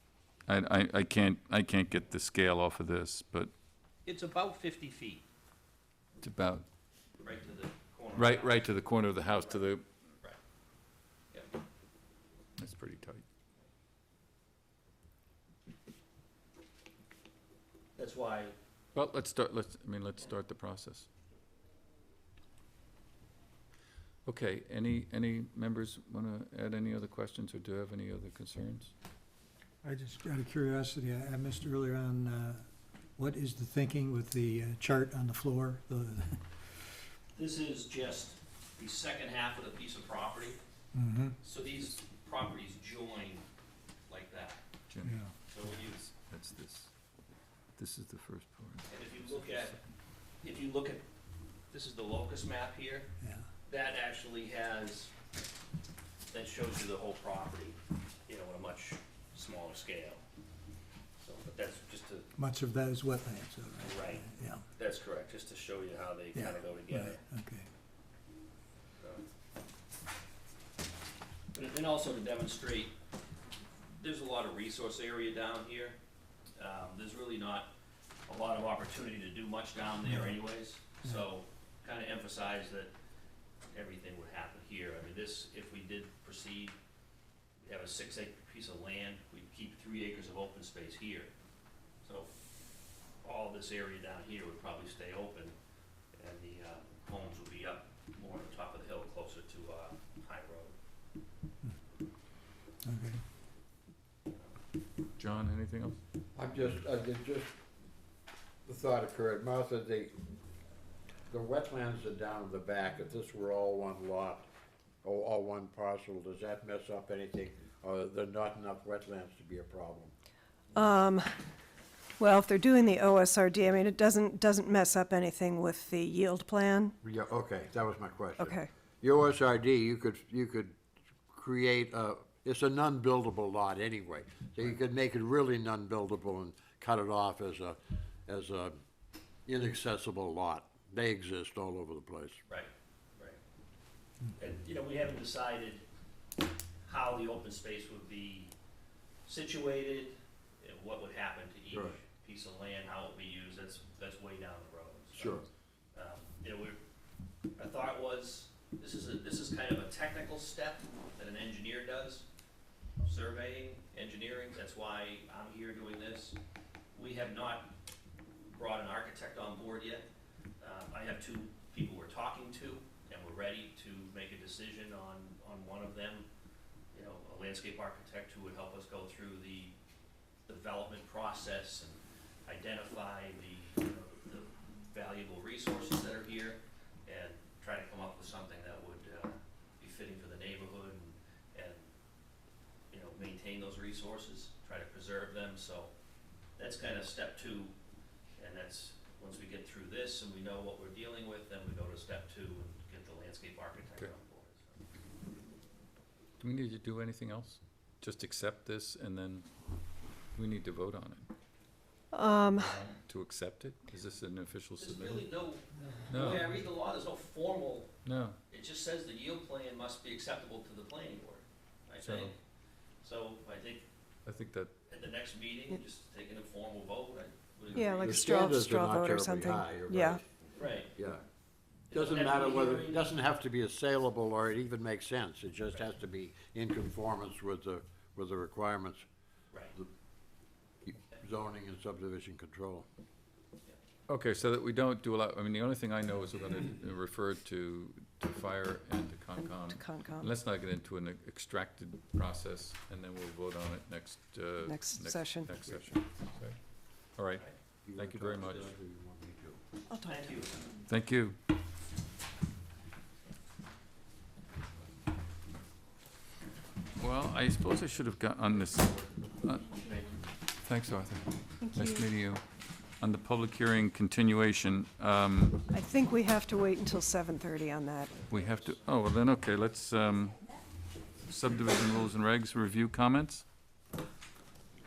I, I, I can't, I can't get the scale off of this, but It's about fifty feet, it's about, right to the corner. right, right to the corner of the house, to the, Yeah. that's pretty tight. That's why, Well, let's start, let's, I mean, let's start the process. Okay, any, any members want to add any other questions or do have any other concerns? I just, out of curiosity, I I missed earlier on, uh, what is the thinking with the uh, chart on the floor? The- this is just the second half of the piece of property, Mhm, so these properties join like that. yeah. Jim, So when you, that's this. This is the first part. and if you look at, if you look at, this is the locust map here, Yeah, that actually has, that shows you the whole property, you know, on a much smaller scale. So, but that's just to, Much of that is wetlands, though, right? Right. Yeah, that's correct, just to show you how they kind Yeah, of go together. right, okay. And- And also to demonstrate, there's a lot of resource area down here. Um, there's really not a lot of opportunity to do much down there anyways. So kind of emphasize that everything would happen here. I mean, this, if we did proceed, we have a six acre piece of land, we'd keep three acres of open space here. So all this area down here would probably stay open and the, uh, homes would be up more on top of the hill closer to, uh, High Road. Okay. John, anything else? I'm just, I did just, the thought occurred, Martha, the, the wetlands are down at the back, if this were all one lot, or all one parcel, does that mess up anything? Or there not enough wetlands to be a problem? Well, if they're doing the OSRD, I mean, it doesn't, doesn't mess up anything with the yield plan. Yeah, okay, that was my question. Okay. Your OSRD, you could, you could create a, it's a non-buildable lot anyway, so you could make it really non-buildable and cut it off as a, as a inaccessible lot. They exist all over the place. Right, right. Hmm. And, you know, we haven't decided how the open space would be situated and what would happen to each Right. piece of land, how it would be used, that's, that's way down the road. So, Sure. um, You know, we're, our thought was, this is a, this is kind of a technical step that an engineer does, surveying, engineering, that's why I'm here doing this. We have not brought an architect on board yet. Um, I have two people we're talking to, and we're ready to make a decision on, on one of them. You know, a landscape architect who would help us go through the development process and identify the, you know, the valuable resources that are here and try to come up with something that would, uh, be fitting for the neighborhood and, and, you know, maintain those resources, try to preserve them, so that's kind of step two. And that's, once we get through this and we know what we're dealing with, then we go to step two and get the landscape architect Okay. on board. so. Do we need to do anything else? Just accept this and then we need to vote on it? Um. To accept it? Is this an official There's submission? really no, the way I No, read the law, there's no formal no. It just says the yield plan must be acceptable to the planning board, I So- think. So I think I think that, at the next meeting, just take an informal vote, I would agree. Yeah, like a The straw, standards are straw not vote or terribly something. high, you're Yeah, right. Right, Yeah. Doesn't Have matter we whether, hearing- doesn't have to be assailable or it even makes sense. It just has to be in conformance with the, with the requirements, right. zoning and subdivision control. okay, so that we don't do a lot, I mean, the only thing I know is we're going to refer to, to fire and to Concom. to And Concom, Let's not get into an extracted process, and then we'll vote on it next, uh. Next session. Next session. Okay. All right, Thank you very wanna talk much. about it or you want me to? Thank you. thank you. Well, I suppose I should have got on this, uh, thanks, Arthur. Nice meeting you. On the public hearing continuation, um, I think we have to wait until 7:30 on that. we have to, oh, well then, okay, let's, um, subdivision rules and regs, review comments?